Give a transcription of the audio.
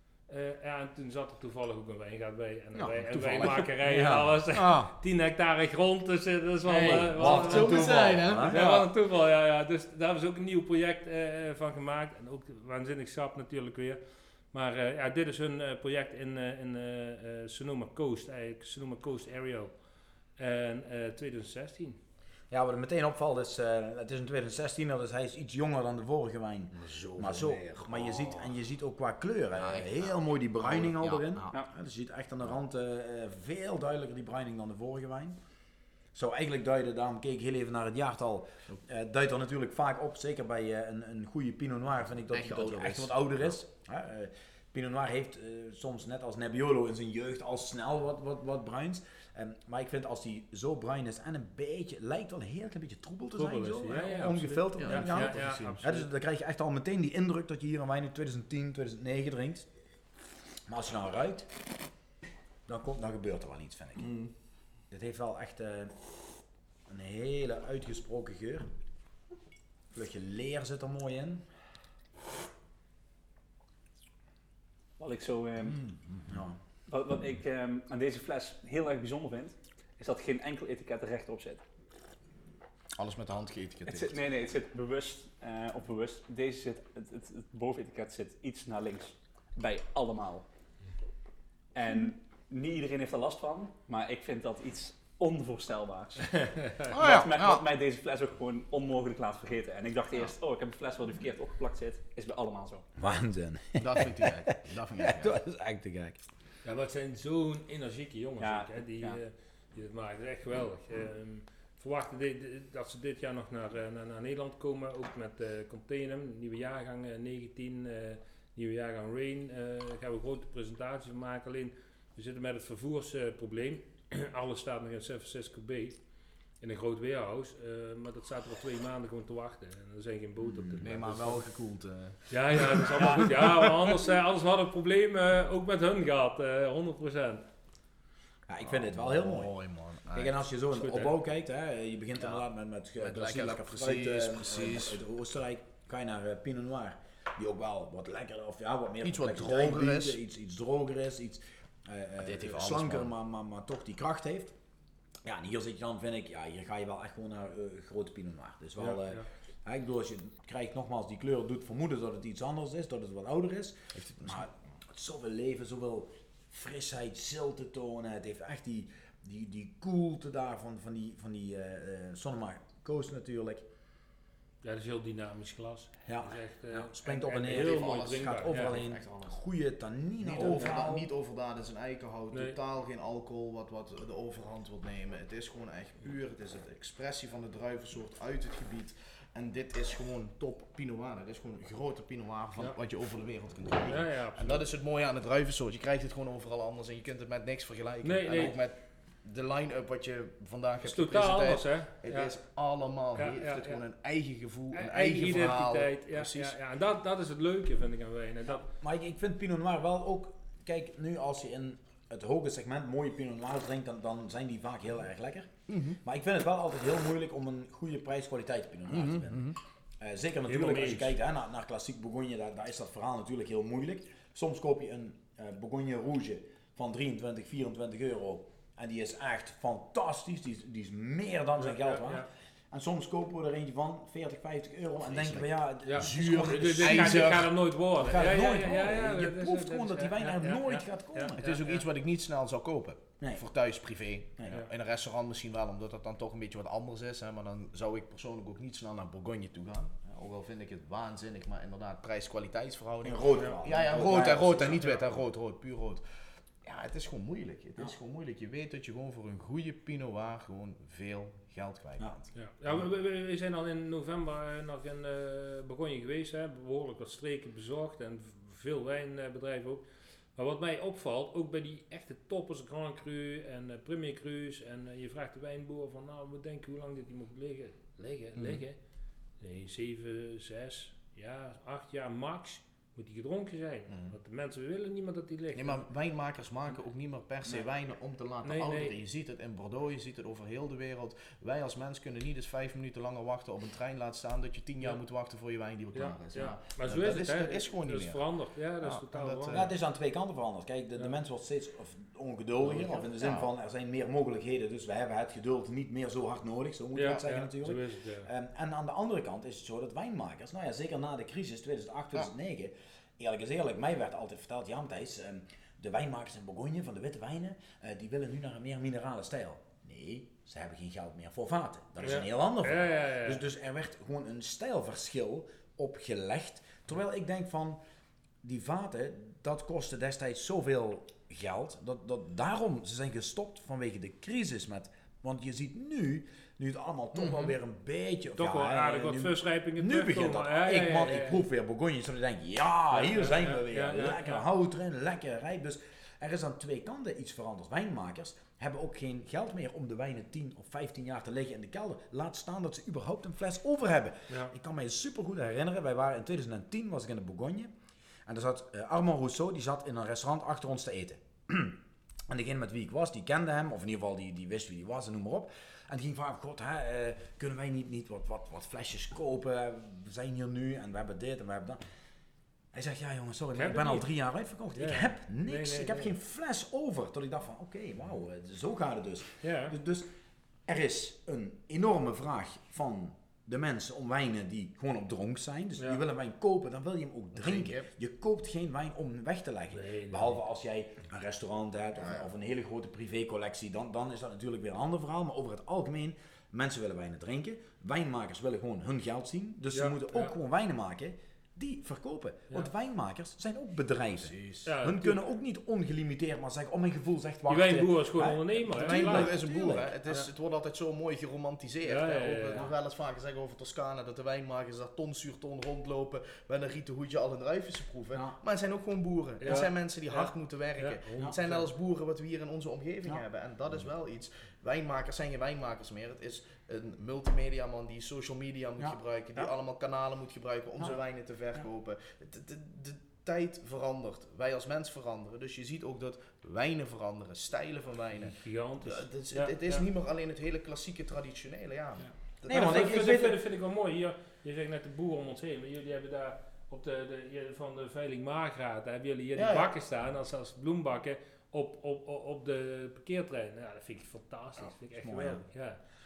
Eh, ja, en toen zat er toevallig ook een wijngaard bij. En een, Ja, wij- een wijnmakerij en alles. Ah, 10 hectare grond, dus dat is wel... Hey, wel- zo moet zijn, hè? Ja. een toeval, ja, ja. Dus daar hebben ze ook een nieuw project van gemaakt. En ook waanzinnig sap natuurlijk weer. Maar ja, dit is hun project in, in Sonoma Coast, eigenlijk Sonoma Coast Area. En eh 2016. Ja, wat er meteen opvalt is, eh, het is in 2016, dus hij is iets jonger dan de vorige wijn. zo Maar, zo, maar je, ziet, en je ziet ook qua kleuren, Ja, heel ja. mooi die bruining al Ja, erin. ja. Ja. Ja, dus je ziet echt aan de rand eh, eh, veel duidelijker die bruining dan de vorige wijn. Zou eigenlijk duiden, daarom keek ik heel even naar het jaartal. eh duidt er natuurlijk vaak op, zeker bij eh, een, een goede Pinot Noir vind ik dat Echt dat hij ouder echt is. wat ouder is. Ja, Pinot Noir heeft soms net als Nebbiolo in zijn jeugd al snel wat, wat, wat bruins. Ehm, maar ik vind als die zo bruin is en een beetje, lijkt wel een heel klein beetje troebel te zijn, is zo, ja, ja, ongefilterd. Ja, ja, dus dan krijg je echt al meteen die indruk dat je hier een wijn in 2010, 2009 drinkt. Maar als je nou ruikt, dan, komt, dan gebeurt er wel iets, vind ik. Mm. Dit heeft wel echt eh, een hele uitgesproken geur. Vluchtje leer zit er mooi in. Wat ik zo... ehm, Ja. Wat, wat ik ehm, aan deze fles heel erg bijzonder vind, is dat geen enkel etiket er rechtop zit. Alles met de hand Het zit, geëtiketteerd. nee, nee, het zit bewust, eh of bewust. Deze zit, het, het, het bovenetiket zit iets naar links. Bij allemaal. En niet iedereen heeft er last van, maar ik vind dat iets onvoorstelbaars. Oh wat, ja, mij, ja. wat mij deze fles ook gewoon onmogelijk laat vergeten. En ik dacht eerst, oh, ik heb een fles waar die verkeerd opgeplakt zit. Is bij allemaal zo. Waanzin. Dat vind ik te gek. Dat vind ik te gek. dat is echt te gek. Ja, maar het zijn zo'n energieke jongens Ja, ook, hè, die, ja. eh, die het maken. Dat is echt geweldig. Ehm, verwachten dit- dat ze dit jaar nog naar, eh, naar, naar Nederland komen, ook met eh Containum, nieuwe jaargang eh, 19, eh, nieuwe jaargang Rain. daar gaan we een grote presentatie van maken. Alleen, we zitten met het vervoersprobleem. Alles staat nog in San Francisco Bay. In een groot warehouse, eh, maar dat staat er al twee maanden gewoon te wachten. En er zijn geen boten op dit Nee, maar Dus wel gekoeld. eh. Ja, ja, dat is allemaal goed. Ja, anders, eh, anders hadden we het probleem eh, ook met hun gehad, eh 100%. Ja, ik vind het wel heel mooi. Mooi man. Kijk, en als je zo in de opbouw kijkt, hè, je begint Ja. inderdaad met, met, Met precies, precies. Uit Oostenrijk ga je naar Pinot Noir, die ook wel wat lekkerder of ja, wat meer Iets wat droger is. Iets, iets droger is, iets eh, eh, dit slanker, maar, maar, maar toch die kracht heeft. Ja, en hier zit je dan, vind ik, ja, hier ga je wel echt gewoon naar eh, grote Pinot Noir. Dus wel, Ja, ja. ja, ik bedoel, als je krijgt nogmaals die kleur, doet vermoeden dat het iets anders is, dat het wat ouder is. Heeft het Maar het zoveel leven, zoveel frisheid, zilte tonen. Het heeft echt die, die, die koelte daar van, van die, van die eh eh, Sonoma Coast natuurlijk. Ja, dat is heel dynamisch glas. Ja, is echt, eh, ja, springt op en neer. Heel mooi drinkbaar. gaat overal ja. heen. Goede tannine Niet, overal. niet overdaad in zijn eikenhout, Nee. totaal geen alcohol wat, wat de overhand wil nemen. Het is gewoon echt puur, het is de expressie van de druivensoort uit het gebied. En dit is gewoon top Pinot Noir. Het is gewoon een grote Pinot Noir van Ja. wat je over de wereld kunt krijgen. Ja, ja, En dat is het mooie aan de druivensoort. Je krijgt het gewoon overal anders en je kunt het met niks vergelijken. Nee, en nee. ook met de line-up wat je vandaag Het is hebt totaal anders, hè? Het Ja. is allemaal, Ja, heeft ja, het ja. gewoon een eigen gevoel, een eigen, eigen, verhaal. identiteit. Ja, Precies. ja, ja. En dat, dat is het leuke, vind ik aan wijnen. Dat, Maar ik, ik vind Pinot Noir wel ook... Kijk, nu als je in het hoge segment mooie Pinot Noirs drinkt, dan, dan zijn die vaak heel erg lekker. Mhm. Maar ik vind het wel altijd heel moeilijk om een goede prijs-kwaliteit Pinot Noir te Mhm, vinden. mhm. Eh, zeker natuurlijk als je kijkt hè, naar, naar klassiek Bourgogne, daar, daar is dat verhaal natuurlijk heel moeilijk. Soms koop je een eh, Bourgogne Rouge van 23, 24 euro. En die is echt fantastisch, die is, die is meer dan zijn geld waard. En soms kopen we er eentje van 40, 50 euro en denken we ja, Ja. Zuur, Dit, ijzer. gaat, dit gaat er nooit worden. gaat Ja, ja, nooit worden. Je proeft gewoon dat die wijn er nooit gaat komen. Het is ook iets wat ik niet snel zou kopen. Nee. Voor thuis privé. Nee. Ja. In een restaurant misschien wel, omdat dat dan toch een beetje wat anders is. Hè, maar dan zou ik persoonlijk ook niet snel naar Bourgogne toe gaan. Ja, ook al vind ik het waanzinnig, maar inderdaad prijs-kwaliteitsverhouding. Rood Ja. Ja, Rood en rood en niet wit en rood, rood, puur rood. Ja, het is gewoon moeilijk. Het is gewoon moeilijk. Je weet dat je gewoon voor een goede Pinot Noir gewoon veel geld kwijt Ja. bent. Ja, ja we, we, we zijn al in november eh, nog in eh Bourgogne geweest, hè, behoorlijk wat streken bezocht en veel wijnbedrijven ook. Maar wat mij opvalt, ook bij die echte toppers, Grand Cru en eh, Premier Cru's, en je vraagt de wijnboer van, nou, we denken hoe lang dit die moet liggen. Liggen, Mhm. liggen. Nee, 7, 6, ja, 8 jaar max moet die gedronken zijn. Mhm. Want de mensen willen niet meer dat die ligt. Nee, maar wijnmakers maken ook niet meer per se Nee. wijnen om te laten Nee, ouderen. nee. Je ziet het in Bordeaux, je ziet het over heel de wereld. Wij als mens kunnen niet eens vijf minuten langer wachten op een trein laat staan dat je tien jaar Ja. moet wachten voor je wijn die weer ja, klaar is. ja. Ja. maar zo dat is het, is- hè. dat is gewoon niet Dat is meer. veranderd. Ja, dat is totaal en dat, veranderd. Ja, het is aan twee kanten veranderd. Kijk, de, de mens wordt steeds of ongeduldiger, of in de zin Ja. van er zijn meer mogelijkheden, dus we hebben het geduld niet meer zo hard nodig, zo moet je ja, dat zeggen ja, natuurlijk. Zo is het, ja. Ehm, en aan de andere kant is het zo dat wijnmakers, nou ja, zeker na de crisis 2008, 2009, eerlijk is eerlijk, mij werd altijd verteld, ja Matthijs, ehm, de wijnmakers in Bourgogne van de witte wijnen, eh, die willen nu naar een meer minerale stijl. Nee, ze hebben geen geld meer voor vaten. Dat is Ja. een heel ander verhaal. Ja, ja, ja. Dus, dus er werd gewoon een stijlverschil opgelegd. Terwijl ik denk van, die vaten, dat kostte destijds zoveel geld. Dat, dat daarom, ze zijn gestopt vanwege de crisis met... Want je ziet nu, nu het allemaal toch wel Mhm. weer een beetje... Toch ja, wel aardig wat nu- begint dat. Ik, man, ik proef weer Bourgogne. Zodat ik denk, ja, hier zijn we weer. lekker hout erin, lekker rijp. Dus er is aan twee kanten iets veranderd. Wijnmakers hebben ook geen geld meer om de wijnen 10 of 15 jaar te liggen in de kelder. Laat staan dat ze überhaupt een fles over hebben. Ja. Ik kan me super goed herinneren, wij waren in 2010 was ik in de Bourgogne. En daar zat eh, Armand Rousseau, die zat in een restaurant achter ons te eten. en degene met wie ik was, die kende hem, of in ieder geval die, die wist wie die was en noem maar op. En die ging vragen, god, hè, eh, kunnen wij niet, niet wat, wat, wat flesjes kopen? We zijn hier nu en we hebben dit en we hebben dat. Hij zegt, ja jongen, sorry, maar ik ben al drie jaar uitverkocht. Ja. Ik heb niks, Nee, nee, ik heb nee. geen fles over. Tot ik dacht van, oké, wauw, eh, zo gaat het dus. Ja. Dus, dus er is een enorme vraag van de mensen om wijnen die gewoon op dronk zijn. Dus Ja. je wil een wijn kopen, dan wil je hem ook drinken. Drinken. Je koopt geen wijn om weg te leggen. Nee, nee, Behalve als jij een restaurant hebt of, Ja, ja. of een hele grote privécollectie, dan, dan is dat natuurlijk weer een ander verhaal. Maar over het algemeen, mensen willen wijnen drinken. Wijnmakers willen gewoon hun geld zien. Dus ze moeten ook gewoon wijnen maken die verkopen. Ja. Want wijnmakers zijn ook bedrijven. Precies. Ja, Hun kunnen ook niet ongelimiteerd maar zeggen, oh mijn gevoel zegt Die wacht. wijnboer is gewoon ondernemer. De wijnboer is een boer, hè. Het, is, Ja. het wordt altijd zo mooi geromantiseerd. Ja, hè. ja, ja, Over- ja. Nog wel eens vaker zeggen over Toscane, dat de wijnmakers daar ton sur ton rondlopen met een rieten hoedje al een druifjes proeven. Ja. Maar het zijn ook gewoon boeren. Ja. Het zijn mensen die Ja. hard moeten werken. Ja, Het zijn net als boeren wat we hier in onze omgeving Ja. hebben. En dat is wel iets. Wijnmakers zijn geen wijnmakers meer. Het is een multimediaman die social media moet Ja. gebruiken. Die Ja. allemaal kanalen moet gebruiken om Ja. zijn wijnen te verkopen. De, de, de tijd verandert. Wij als mens veranderen. Dus je ziet ook dat wijnen veranderen. Stijlen van wijnen. Gigantisch. Het is, Ja, het is ja. niet meer alleen het hele klassieke traditionele. Ja. Nee, maar ik- vind, vind, vind ik wel mooi. Hier, je zegt net de boer om ons heen, maar jullie hebben daar op de, de, van de veiling Margraat, daar hebben jullie hier Ja, die ja. bakken staan als, als bloembakken op, op, op, de parkeertrein. Ja, dat vind ik fantastisch. Dat vind ik echt mooi, geweldig. Ja.